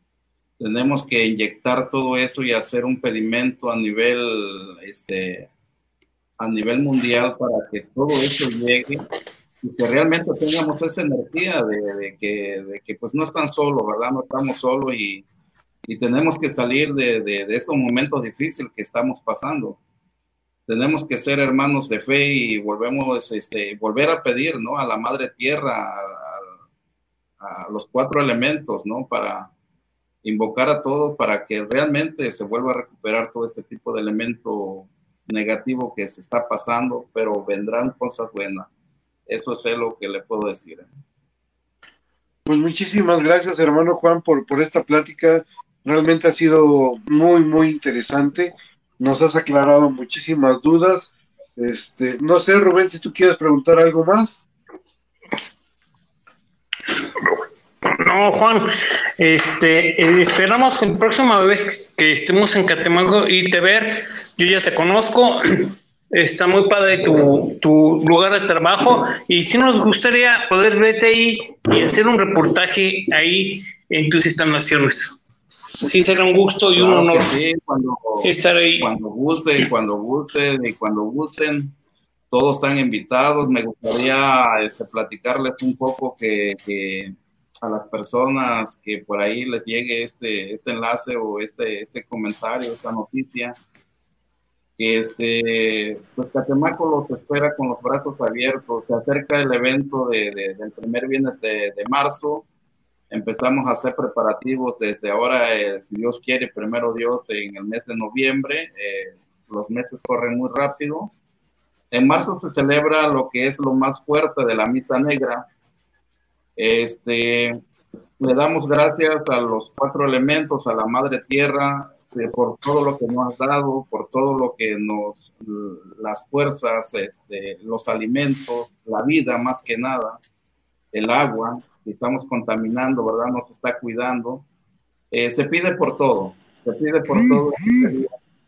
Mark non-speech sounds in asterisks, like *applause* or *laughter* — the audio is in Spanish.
tenemos que inyectar todo eso y hacer un pedimento a nivel, este, a nivel mundial para que todo eso llegue y que realmente tengamos esa energía de, que, de que, pues no están solos, ¿verdad? No estamos solos y, y tenemos que salir de, de, estos momentos difíciles que estamos pasando. Tenemos que ser hermanos de fe y volvemos, este, volver a pedir, ¿no? A la Madre Tierra, a, los cuatro elementos, ¿no? Para, invocar a todos para que realmente se vuelva a recuperar todo este tipo de elemento negativo que se está pasando, pero vendrán cosas buenas. Eso es lo que le puedo decir. Pues muchísimas gracias, hermano Juan, por, por esta plática. Realmente ha sido muy, muy interesante. Nos has aclarado muchísimas dudas. Este, no sé, Rubén, si tú quieres preguntar algo más. No, Juan, este, eh, esperamos la próxima vez que estemos en Catemaco y te ver. Yo ya te conozco, *clears throat* está muy padre tu, tu lugar de trabajo y sí nos gustaría poder verte ahí y hacer un reportaje ahí en tus instalaciones. Sí, será un gusto y un honor cuando, estar ahí. Cuando gusten, cuando gusten y cuando gusten, todos están invitados. Me gustaría este, platicarles un poco que, que a las personas que por ahí les llegue este, este enlace o este, este comentario, esta noticia, que este, pues Catemaco los espera con los brazos abiertos, se acerca el evento de, del primer viernes de, marzo, empezamos a hacer preparativos desde ahora, eh, si Dios quiere, primero Dios, en el mes de noviembre, eh, los meses corren muy rápido. En marzo se celebra lo que es lo más fuerte de la misa negra, este, le damos gracias a los cuatro elementos, a la Madre Tierra, eh, por todo lo que nos has dado, por todo lo que nos, las fuerzas, este, los alimentos, la vida más que nada, el agua, estamos contaminando, ¿verdad? Nos está cuidando. Eh, se pide por todo, se pide por todo.